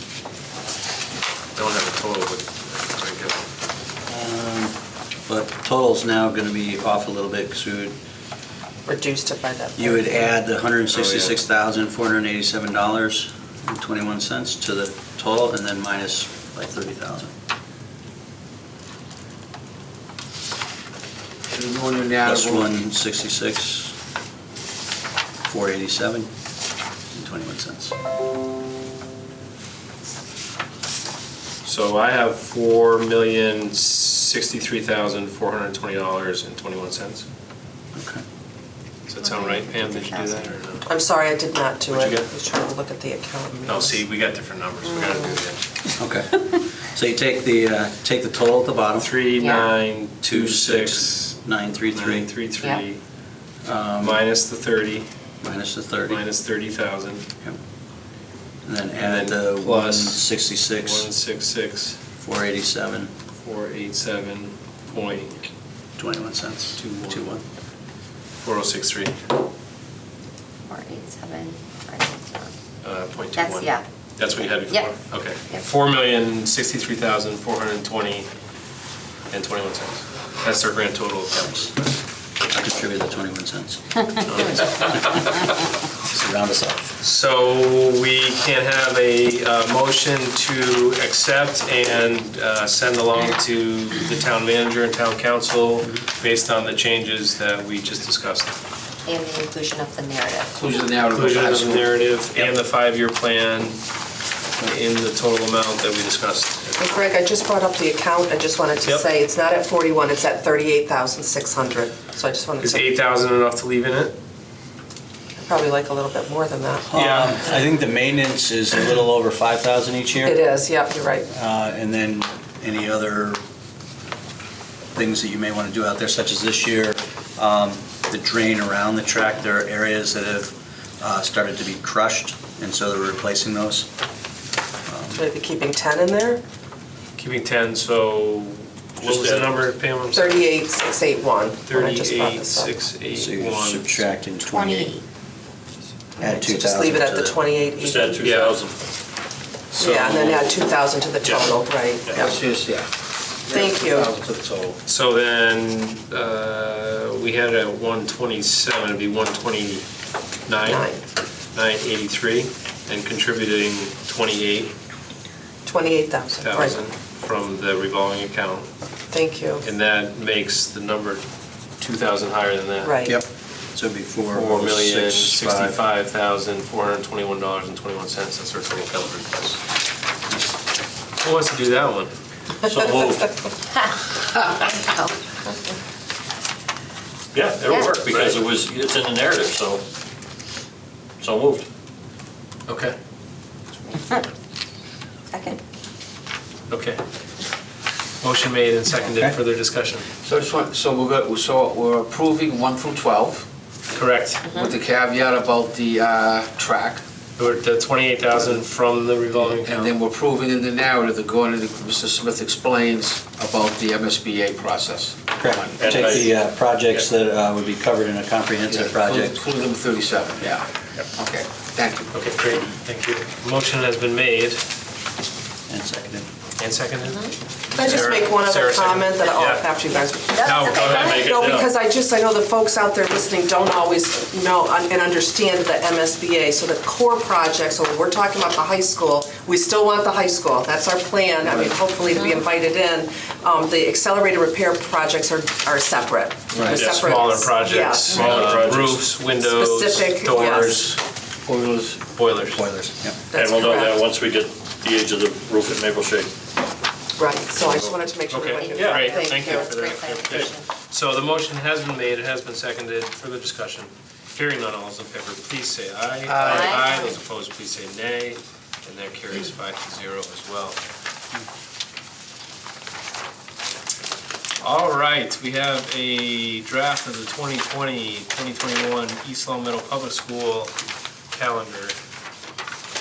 Don't have a total, but I guess. Um, But total's now going to be off a little bit because we would, reduced it by that. you would add the $166,487.21 to the total and then minus like 30,000. There's one in that. Plus 166, 487, and 21 cents. So I have $4,063,420.21. Okay. Does that sound right, Pam? Did you do that or no? I'm sorry, I did not do it. I What'd you get? was trying to look at the account. No, see, we got different numbers, we gotta do that. Okay. So you take the, uh, take the total at the bottom. Three, Yeah. nine, two, Two six six, nine three three, three three, three, Yeah. three, um, minus the thirty, minus the 30. minus thirty thousand, Yep. And then And add then the plus 166, one, six, six, 487, four, eight, seven, point, 21 cents. Two one. Two one. four oh six three, Four eight seven, four eight seven. uh, point two one. That's- yeah. That's what you had Yeah. before? Okay. Yep. Four million, sixty-three thousand, four hundred and twenty and twenty-one cents. That's their grand total of Thanks. taxes. I contributed the 21 cents. Just round us off. So we can have a uh, motion to accept and uh, send along to the town manager and town council based on the changes that we just discussed. And the inclusion of the narrative. Inclusion of the narrative. Inclusion of the narrative and the five-year plan in the total amount that we discussed. And Greg, I just brought up the account. I just wanted to Yep. say, it's not at 41, it's at 38,600. So I just wanted Is to, 8,000 enough to leave in it? probably like a little bit more than that. Yeah. Um, I think the maintenance is a little over 5,000 each year. It is, yep, you're right. Uh, And then any other things that you may want to do out there, such as this year, um, the drain around the track, there are areas that have uh, started to be crushed, and so they're replacing those. Maybe keeping 10 in there? Keeping 10, so what was the number, Pam? I'm sorry. 38,681. when I just brought this up. 38,681. So you're subtracting 28. Twenty, Add So 2,000 Just leave it at to the 28. Just add two thousand. So- Yeah, and then add 2,000 to the Yeah. total, right. yeah. Yes, yes, yeah. Thank you. So, So then, uh, we had it at 127, it'd be 129, Nine. 983, and contributing 28,000 28,000, right. from the revolving account. Thank you. And that makes the number 2,000 higher than that. Right. Yep, so it'd be Four million $4,065,000. sixty-five thousand four hundred twenty-one dollars and twenty-one cents, that's our total calendar request. Who wants to do that one? So moved. oh, Yeah, it'll Yeah. work because it was, it's in the narrative, so, so moved. Okay. second. Okay. Motion made and seconded, Okay. further discussion. so I just want, so we're, go- so we're approving one through 12 Correct. Mm-hmm. with the caveat about the uh, track. Or The twenty-eight thousand from the revolving And then account. we're proving in the narrative that going into, Mr. Smith explains about the MSBA process. Correct. Take the uh, projects that uh, would be covered in a comprehensive project. Including number 37, yeah. Okay, thank you. Okay, great, thank you. Motion has been made And seconded. and seconded. Can I just Sarah- make one other Sarah, second. comment that I'll, Yeah. after you guys? No, go ahead, make it. No, yeah. because I just, I know the folks out there listening don't always know and understand the MSBA. So the core project, so when we're talking about the high school, we still want the high school. That's our plan, I mean, hopefully to be invited in. Um, The accelerated repair projects are, are separate. They're Yeah, separate- Smaller projects, yeah. smaller projects. roofs, windows, Specific, doors, Boilers, boilers. Boilers, yep. And That's we'll know that correct. once we get the age of the roof at Maple Shade. Right, so I just wanted to make sure. Okay, everybody- yeah, great, thank you for That's great that. clarification. clarification. So the motion has been made, it has been seconded, further discussion. Hearing none, all those in favor, please say aye. Aye. Those opposed, please say nay, and that carries five to zero as well. All right, we have a draft of the 2020, 2021 East Long Meadow Public School calendar.